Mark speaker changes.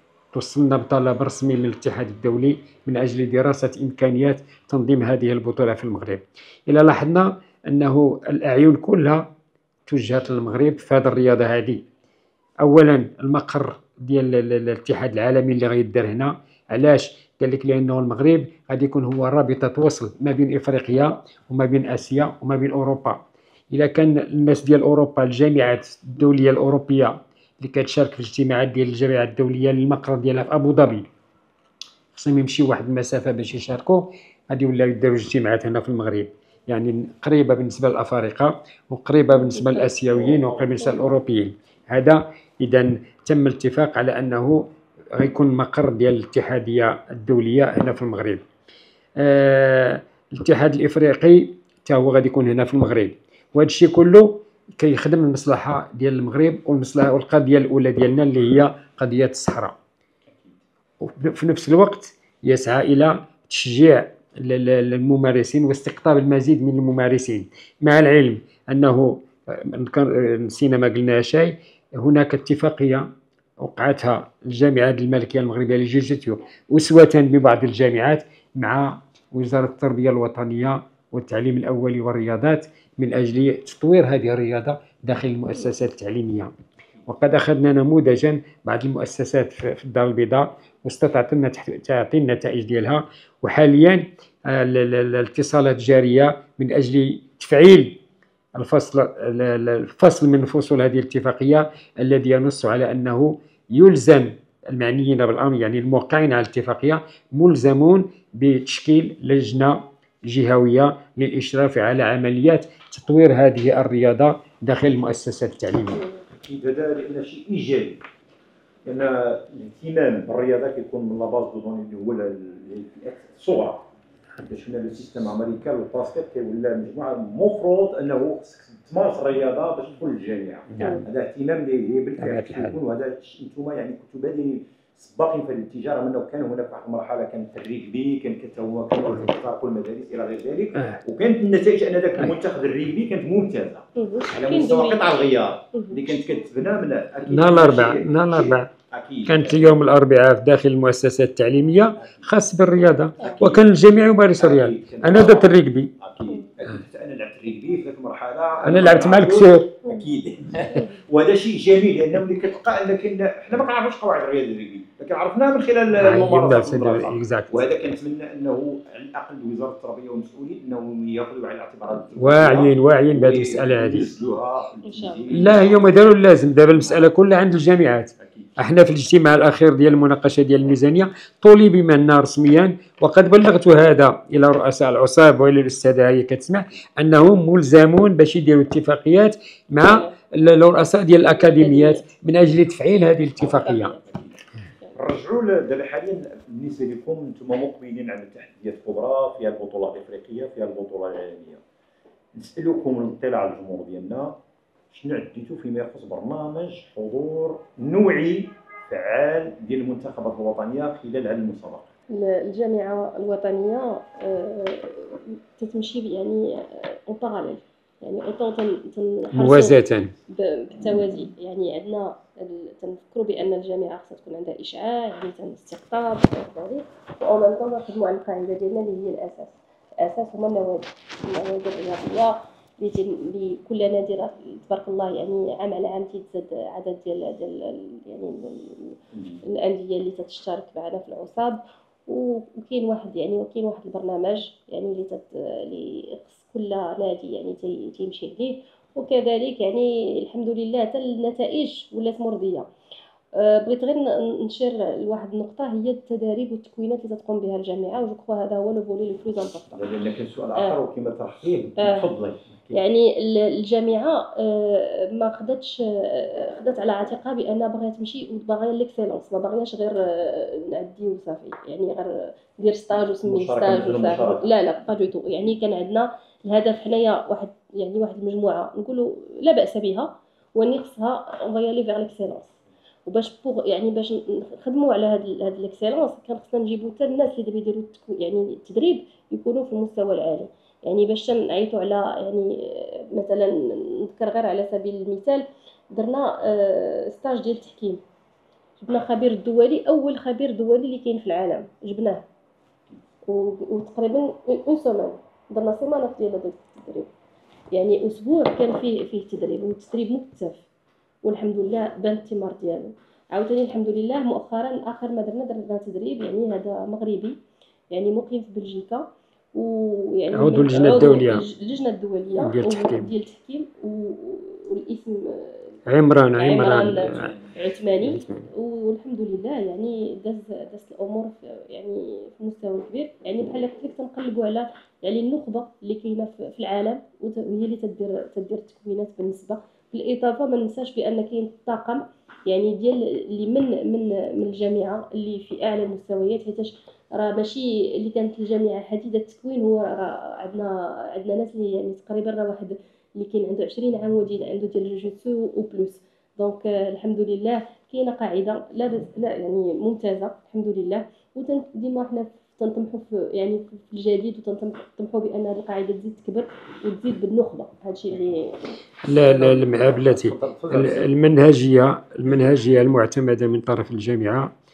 Speaker 1: توصلنا بطلب رسمي من الاتحاد الدولي من أجل دراسة إمكانيات تنظيم هذه البطولة في المغرب. إلى لاحظنا أنه الأعين كلها توجهت للمغرب في هذه الرياضة هذه. أولا المقر ديال ال- ال- الاتحاد العالمي اللي غيدار هنا. علاش؟ قال لك لأنه المغرب غادي يكون هو رابطة وصل ما بين إفريقيا وما بين آسيا وما بين أوروبا. إذا كان الناس ديال أوروبا الجامعات الدولية الأوروبية اللي كتشارك في الاجتماعات ديال الجامعة الدولية المقر ديالها في أبو ظبي. خصهم يمشيو واحد المسافة باش يشاركوا. غادي ولاو يديروا اجتماعات هنا في المغرب. يعني قريبة بالنسبة للافارقه وقريبة بالنسبة للآسيويين وقريبة بالنسبة للأوروبيين. هذا اذا تم الاتفاق على أنه غيكون مقر ديال الاتحادية الدولية هنا في المغرب. آه الاتحاد الإفريقي حتى هو غادي يكون هنا في المغرب. وهذا الشيء كله كيخدم المصلحة ديال المغرب والمصلحة والقضية الأولى ديالنا اللي هي قضية الصحراء. وفي نفس الوقت يسعى إلى تشجيع ال- ال- الممارسين واستقطاب المزيد من الممارسين. مع العلم أنه آه، نسينا ما قلنا شيء هناك اتفاقية وقعتها الجامعة الملكية المغربية لجوجيتيو أسوة ببعض الجامعات مع وزارة التربية الوطنية والتعليم الأولي والرياضات من أجل تطوير هذه الرياضة داخل المؤسسات التعليمية. وقد أخذنا نموذجا بعض المؤسسات في الدار البيضاء واستطاعت لنا تحت- تعطي النتائج ديالها. وحاليا ال- ال- الاتصالات جاريه من أجل تفعيل الفصل ال- ال- الفصل من فصول هذه الاتفاقية الذي ينص على أنه يلزم المعنيين بالأمر يعني الموقعين على الاتفاقية ملزمون بتشكيل لجنة جهوية للإشراف على عمليات تطوير هذه الرياضة داخل المؤسسات التعليمية.
Speaker 2: أكيد هذا لأن شيء إيجابي لأن الاهتمام بالرياضة كيكون من لاباز دو دوني اللي هو ال- حتى شفنا لو سيستم امريكان والباسكت كيولى مجموعة مفروض انه خصك تمارس الرياضة باش تدخل للجامعه
Speaker 1: نعم.
Speaker 2: هذا اهتمام اللي بالفعل. يكون وهذا الشيء أنتم يعني كنتوا بادين سباقين في الاتجاه رغم انه كان هناك واحد المرحلة كان الريغبي كان حتى هو كانوا يخترقوا المدارس إلى غير ذلك
Speaker 1: آه.
Speaker 2: وكانت النتائج أن ذاك
Speaker 1: أي.
Speaker 2: المنتخب الريغبي كانت
Speaker 3: ممتازة.
Speaker 2: على مستوى. قطع الغيار. اللي كانت كتبنى من
Speaker 1: نهار الأربعاء
Speaker 2: شيء-
Speaker 1: نهار
Speaker 2: أكيد
Speaker 1: كانت يوم الأربعاء في داخل المؤسسات التعليمية
Speaker 2: أكيد.
Speaker 1: خاص بالرياضة
Speaker 3: أكيد.
Speaker 1: وكان الجميع يمارس.
Speaker 2: كان-
Speaker 1: أنا درت الريغبي.
Speaker 2: أكيد. أكيد حتى أنا لعبت الريغبي في المرحلة.
Speaker 1: أنا لعبت مع الكسور.
Speaker 2: أكيد. وهذا شيء جميل لأنه ملي كتلقى ان كاين حنا ما كنعرفوش قواعد الرياضة الريغبي. لكن عرفناها من خلال
Speaker 1: الممارسة
Speaker 2: وهذا كنتمنى أنه على الأقل وزارة التربية والمسؤولين أنهم ياخذوا بعين الاعتبار
Speaker 1: واعيين واعيين بهذه المسألة هذه. لا هي ما داروا اللازم دابا المسألة كلها عند الجامعات. إحنا في الاجتماع الاخير ديال المناقشة ديال الميزانية طلب منا رسميا وقد بلغت هذا إلى رؤساء العصاب وإلى الأستاذة هي كتسمع انهم ملزمون باش يديروا اتفاقيات مع ال- الرؤساء ديال الأكاديميات من أجل تفعيل هذه الاتفاقية.
Speaker 2: نرجعوا ل- دابا حاليا بالنسبة لكم أنتم مقبلين على تحديات كبرى فيها البطولة الإفريقية فيها البطولة العالمية. نسألكم من اطلاع الجمهور ديالنا. شنو عديتوا فيما يخص برنامج حضور نوعي فعال ديال المنتخبات الوطنية خلال هذه المسابقة؟
Speaker 3: الجامعة الوطنية آه، تتمشي يعني اون باراليل يعني اوطون
Speaker 1: موازاة.
Speaker 3: ب- بالتوازي. يعني عندنا تنفكروا بأن الجامعة خصها تكون عندها إشعاع يعني تنستقطاب ذلك وأو ميم طون نخدموا على القاعدة ديالنا اللي هي الأساس. الأساس هما النوادي. النوادي الرياضية اللي كل نادي راه تبارك الله يعني عام على عام تيتزاد عدد ديال ديال ال- يعني ال- الأندية اللي تتشترك معنا في العصاب. وكاين واحد يعني وكاين واحد البرنامج يعني اللي تت اللي خص كل نادي يعني تي- تيمشي ليه وكذلك يعني الحمد لله حتى النتائج ولات مرضية. أه، بغيت غير نشير لواحد النقطة هي التدريب والتكوينات اللي تتقوم بها الجامعة وجو هذا هو لو فولي لو بلوز امبورطون
Speaker 2: لأن كان سؤال آخر وكما طرح فيه
Speaker 3: آه.
Speaker 2: تفضلي.
Speaker 3: يعني ال- الجامعة آه، ما خدتش آه، خدت على عاتقها بان باغية تمشي وباغيه ليكسيلونس ما باغياش غير آه، نعدي وصافي يعني غير دير ستاج وسمي ستاج وصافي. لا لا با دو تو يعني كان عندنا الهدف حنايا واحد يعني واحد المجموعة نقولوا لا بأس بها وني خصها فيالي فيغ ليكسيلونس وباش بوغ يعني باش نخدموا على هاد هاد ليكسيلونس كان خصنا نجيبوا حتى الناس اللي دابا يديروا يعني التدريب يكونوا في المستوى العالي. يعني باش نعيطوا على يعني آه، مثلا نذكر غير على سبيل المثال درنا آه، ستاج ديال التحكيم. جبنا خبير دولي أول خبير دولي اللي كاين في العالم. جبناه. وتقريبا اون سومان درنا سيمانه ديال هذا التدريب. يعني أسبوع كان فيه فيه تدريب والتدريب مكثف والحمد لله بان الثمار ديالو. عاوتاني الحمد لله مؤخرا آخر ما درنا درنا تدريب يعني هذا مغربي. يعني مقيم في بلجيكا. ويعني
Speaker 1: عضو
Speaker 3: من-
Speaker 1: اللجنة
Speaker 3: عضو
Speaker 1: الدولية.
Speaker 3: اللج- اللجنه الدولية
Speaker 1: ديال التحكيم.
Speaker 3: ديال التحكيم والاسم
Speaker 1: عمران
Speaker 3: عمران عثماني. والحمد لله يعني داز داز الأمور في يعني في مستوى كبير يعني بحال قلت لك تنقلبوا على يعني النخبة اللي كاينة في في العالم وهي اللي تدير تدير التكوينات بالنسبة بالاضافه ما ننساش بأن كاين الطاقم يعني ديال اللي من من من الجامعة اللي في أعلى المستويات حيتاش راه ماشي اللي كانت الجامعة حديده التكوين هو راه عندنا عندنا ناس اللي يعني تقريبا راه واحد اللي كاين عنده 20 عام وديال عنده ديال الجوجيتسو وبلوس دونك آه، الحمد لله كاينة قاعدة لا لا يعني ممتازة الحمد لله. وديما حنا تنطمحوا في يعني في الجديد وتنطمحوا بأن هذه القاعدة تزيد تكبر وتزيد بالنخبة. هذا الشيء اللي
Speaker 1: لا لا لا مع بلاتي.
Speaker 2: تفضل- تفضل.
Speaker 1: المنهجية المنهجية المعتمدة من طرف الجامعة